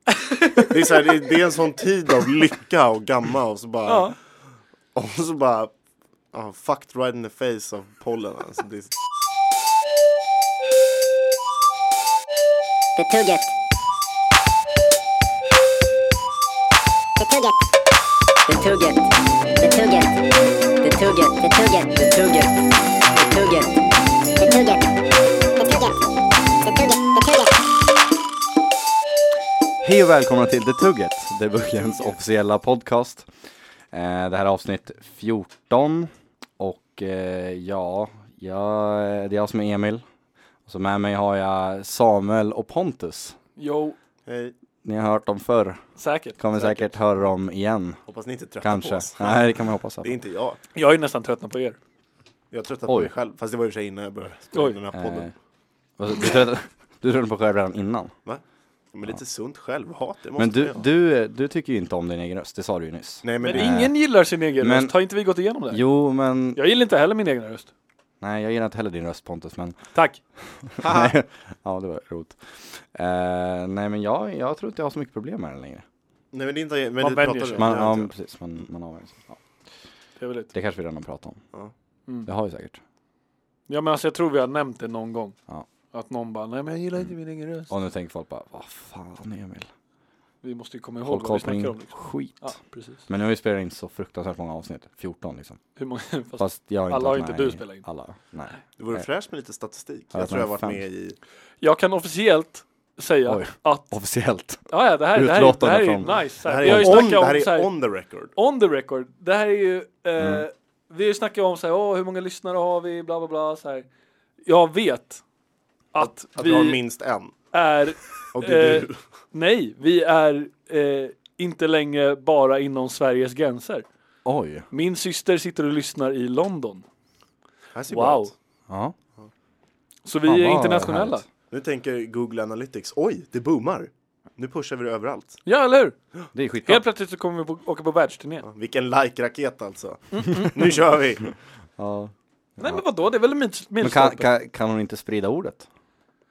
Det är, så här, det, är, det är en sån tid av lycka och gamma och så bara... Ja. Och så bara... Ja, fucked right in the face av pollen. Alltså, det är, Betugget. Betugget. Betugget. Betugget. Betugget. Betugget. Betugget. Betugget. Betugget. Betugget. Betugget. Betugget. Hej och välkomna till The Tugget, Debuggens officiella podcast. Eh, Det här är avsnitt 14 och eh, ja, jag, eh, det är jag som är Emil. Och så med mig har jag Samuel och Pontus. Jo, hej, Ni har hört dem förr, säkert. kommer säkert, höra dem igen. hoppas ni inte är trötta på Kanske. oss. Nej, det kan man hoppas. Det är inte jag. Jag är nästan tröttnat på er. Jag är trött på Oj. mig själv. Fast det var i och för sig innan jag började spela Oj. in den här podden. Eh, vad sa- Du trodde, du trodde på själv redan innan. Men lite sunt självhat, det måste Men man du, ju ha. du, du tycker ju inte om din egen röst, det sa du ju nyss. Nej, men Men det, ingen gillar sin egen Men- röst. Har inte vi gått igenom det? Jo, men Jag gillar inte heller min egen röst. nej, jag gillar inte heller din röst Pontus, men Tack. Nej. ja, det var roligt. Eh, nej, men jag, jag tror inte jag har så mycket problem med den längre. nej, men det är inte... Men Man det vänjer pratar sig. vi om. Man, Det ja, har jag men inte. precis. Man, man har, ja, Trevligt. det kanske vi redan har pratat om. Ja. Mm. Det har vi säkert. Ja men alltså jag tror vi har nämnt det någon gång. Ja. Att någon bara, nej men jag gillar inte min egen röst. Och nu tänker folk bara, vad fan Emil? Vi måste ju komma ihåg Folk vad vi snackar koll på om. din Liksom. skit. Ja, precis. Men nu har vi spelat in så fruktansvärt många avsnitt, 14 liksom. Hur många, fast, Fast jag har inte alla har varit inte med du i spelat in. Alla, nej. Det vore Nej. fräscht med lite statistik. Ja, Jag tror jag har varit fem. med i... Jag kan officiellt säga Oj. att, Officiellt. ja ja det här, det här, är- det här Utlåtande är från- nice. Så Det här, här vi har ju är, on, snackat det om här så här, är on the record. on the record. Det här är ju, eh, Mm. vi har ju snackat om så här, åh hur många lyssnare har vi, bla bla bla. Så här. Jag vet att, Att vi har vi minst en. är Och det är Eh, du. Nej, vi är eh, inte längre bara inom Sveriges gränser. Oj. Min syster sitter och lyssnar i London. Här ser bra Wow. ut. Ja. Så vi Fan, är vad internationella. härligt. Nu tänker Google Analytics, oj, det boomar. Nu pushar vi det överallt. Ja, eller hur? Det är skitbra. Helt plötsligt så kommer vi på, åka på världsturné. Ja, Vilken like-raket alltså. Nu kör vi! Ja. Nej, men vadå? Det är väl en mil- Men kan, milstolpe? kan, kan hon inte sprida ordet?